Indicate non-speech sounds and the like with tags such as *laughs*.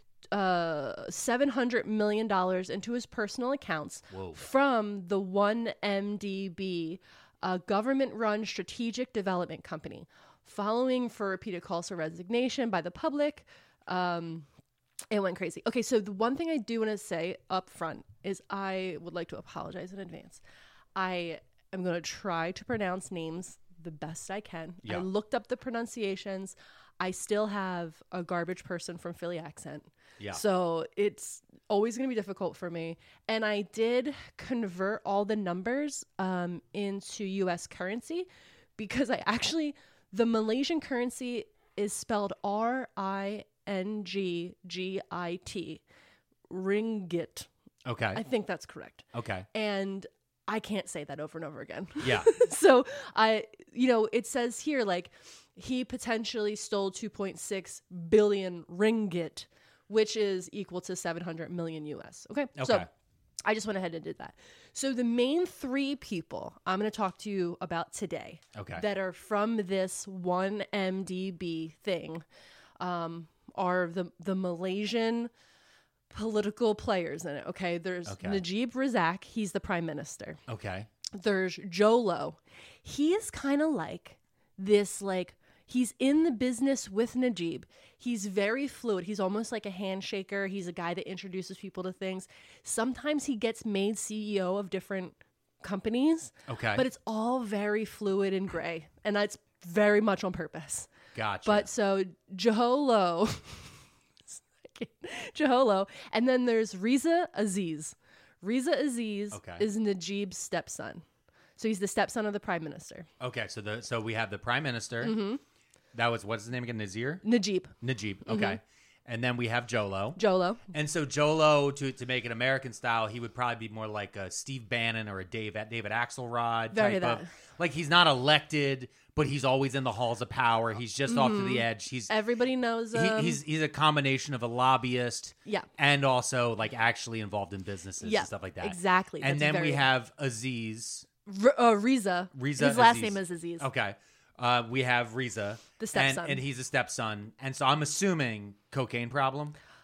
uh, 700 million dollars into his personal accounts from the 1MDB a government-run strategic development company following for repeated calls for resignation by the public um, it went crazy. Okay, so the one thing I do want to say up front is I would like to apologize in advance. I am going to try to pronounce names the best I can. I Yeah. looked up the pronunciations. I still have a garbage person from Philly accent. Yeah. So it's always going to be difficult for me. And I did convert all the numbers um, into US currency because I actually, the Malaysian currency is spelled R I N G G I T, ringgit. Okay, I think that's correct. okay, And I can't say that over and over again. *laughs* yeah, so I, you know, it says here like he potentially stole 2.6 billion ringgit, which is equal to 700 million US. Okay. So Okay. I just went ahead and did that. So the main three people I'm going to talk to you about today Okay. that are from this 1MDB thing um, are the the Malaysian political players in it. Okay. There's Okay. Najib Razak. He's the prime minister okay, there's Jolo. He is kind of like this, like, he's in the business with Najib. He's very fluid. He's almost like a handshaker. He's a guy that introduces people to things. Sometimes he gets made CEO of different companies, okay. but it's all very fluid and gray. And that's very much on purpose. gotcha. But so Jolo, *laughs* Jolo, and then there's Riza Aziz. Riza Aziz Okay. is Najib's stepson, so he's the stepson of the prime minister. okay, so the Mm-hmm. so we have the prime minister. That was what's his name again? Nazir. Najib, Mm-hmm. Najib. Okay. and then we have Jolo. Jolo. And so Jolo, to to make it American style, he would probably be more like a Steve Bannon or a Dave David Axelrod Very type that. of like he's not elected, but he's always in the halls of power. He's just off to Mm-hmm. the edge. He's Everybody knows um, he, him. he's he's a combination of a lobbyist, Yeah. and also like actually involved in businesses Yeah, and stuff like that. exactly. And That's then we very- have Aziz. R- uh, Riza. Riza. His last Aziz. name is Aziz. Okay. Uh, we have Riza, The and, stepson. and he's a stepson, and so I'm assuming cocaine problem.